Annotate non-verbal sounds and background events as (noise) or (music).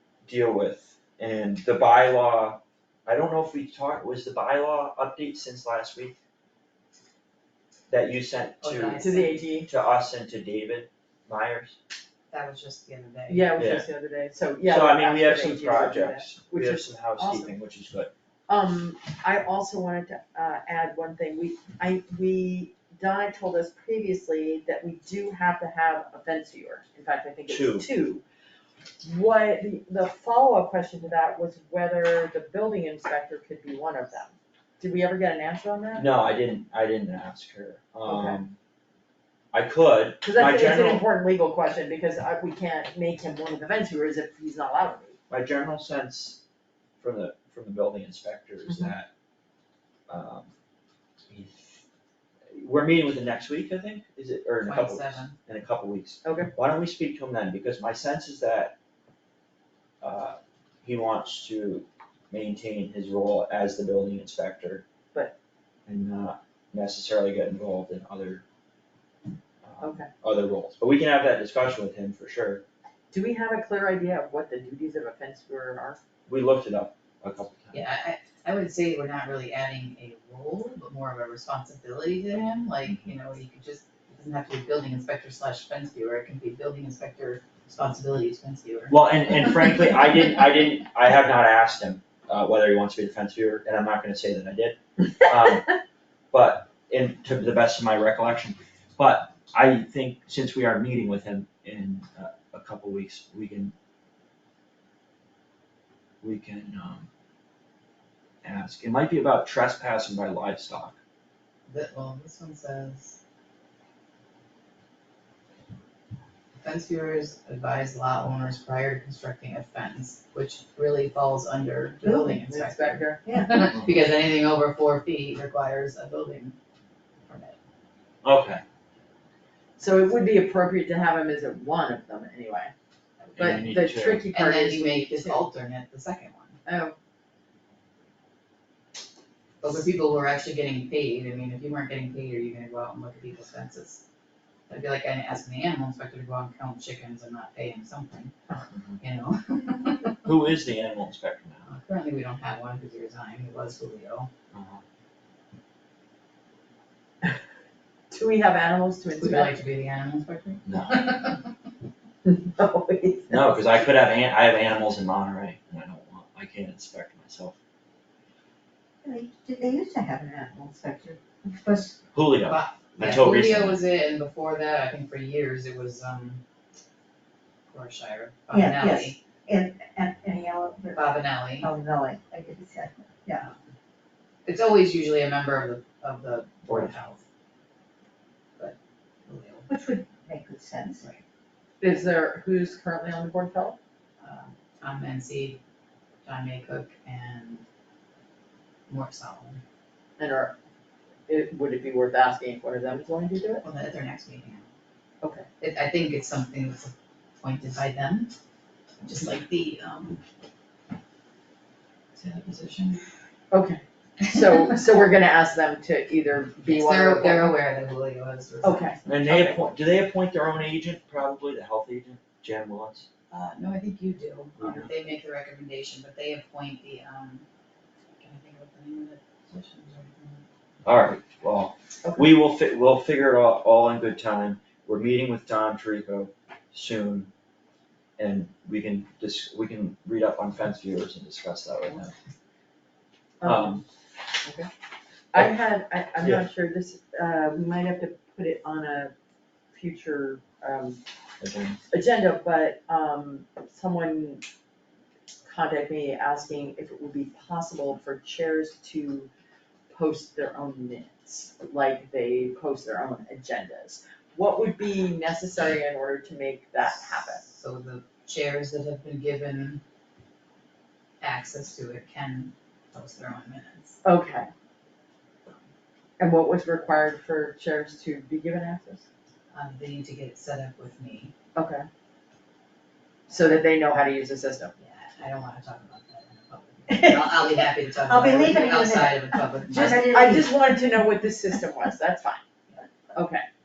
deal with, and the bylaw, I don't know if we talked, was the bylaw update since last week? That you sent Oh, to, nice. to the AG. to us and to David Myers? That was just the other day. Yeah, it was just the other day, so, yeah. So I mean, we after have some the AG, we'll do that. projects, we which have is some housekeeping, which is good. Um, I also wanted to, uh, add one thing, we, I, we, Donna told us previously that we do have to have a fence viewer, in fact, I think it's Two. two. What, the, the follow-up question to that was whether the building inspector could be one of them, did we ever get an answer on that? No, I didn't, I didn't ask her, Okay. um, I could, Cause my that's, it's an general, important legal question, because I, we can't make him one of the fence viewers if he's not allowed to be. my general sense from the, from the building inspector is Mm-hmm. that, um, he's- we're meeting with him next week, I think, is it, or in a couple weeks, 27. in a couple weeks. Okay. Why don't we speak to him then, because my sense is that, uh, he wants to maintain his role as the building inspector. But- And not necessarily get involved in other, um, Okay. other roles, but we can have that discussion with him for sure. Do we have a clear idea of what the duties of a fence viewer are? We looked it up a couple times. Yeah, I, I I would say we're not really adding a role, but more of a responsibility to him, like, you know, he could just, it doesn't have to be building inspector slash fence viewer, it can be building inspector responsibilities fence viewer. Well, and, and frankly, I didn't, I didn't, I have not asked him, uh, whether he wants to be the fence viewer, and I'm not gonna say that I did. (laughs) Um, But, and to the best of my recollection, but I think since we are meeting with him in uh, a, a couple weeks, we can, we can, um, ask, it might be about trespassing by livestock. But, well, this one says. Fence viewers advise lot owners prior to constructing a fence, which really falls under building inspector. Yeah. (laughs) Because anything over four feet requires a building permit. Okay, (laughs) So it would be appropriate to have him as a one of them anyway, but and you need the to- tricky And part then is you we need make to. this alternate, the second one. Oh, But for people who are actually getting paid, I mean, if you weren't getting paid, are you gonna go out and look at people's fences? That'd be like asking the animal inspector to go out and count chickens and not pay him something, you know? Who is the animal inspector now? Uh, Currently, we don't have one because he resigned, it was Julio. do we have animals to Would you like inspect? to be the animal inspector? No, it's- No, cause I could have an, I have animals in Monterey, and I don't want, I can't inspect myself. They, did they used to have an animal inspector, which was, Julio, But, yeah, Until Julio recently. was it, and before that, I think for years, it was, um, Corshire, Yeah, Bobanelli, and, and, and yellow, but, Bobanelli. oh, no, I, I did exactly, yeah. It's always usually a member of the, of the board of health. But Julio Which would make good sense. (laughs) Is there, who's currently on the board of health? um, Tom Mency, John Maycook, and Mort Solomon. And are, it, would it be worth asking if one of them is willing to do it? Well, at their next meeting. Okay. It, I think it's something that's appointed by them, just like the, um, what's the other position? Okay, (laughs) so, so we're gonna ask them to either be Yes, one They're, of they're them. aware that Julio is. resigning. Okay, and they Okay. appoint, do they appoint their own agent, probably the health agent, Jan Willis? Uh, no, I think you do, Um, Yeah. they make the recommendation, but they appoint the, um, can I think of what the name of the position is right now? Alright, well, Okay. we will fi- we'll figure it out all in good time, we're meeting with Don Trico soon. And we can dis- we can read up on fence viewers and discuss that right now. um, Um, I had, I, I'm Yeah. not sure, this, uh, we might have to put it on a future, um, again, agenda, but um someone contacted me asking if it would be possible for chairs to post their own minutes, like they post their own agendas. What would be necessary in order to make that happen? So the chairs that have been given access to it can post their own minutes. Okay. And what was required for chairs to be given access? Um, they need to get it set up with me. Okay. So that they know how to use the (laughs) system. Yeah, I don't wanna talk about that in a public meeting. I'll, I'll be happy to talk I'll about be it with leaving you in a outside of a public meeting. Just, I just wanted to know what the system was, that's fine. Okay. (laughs)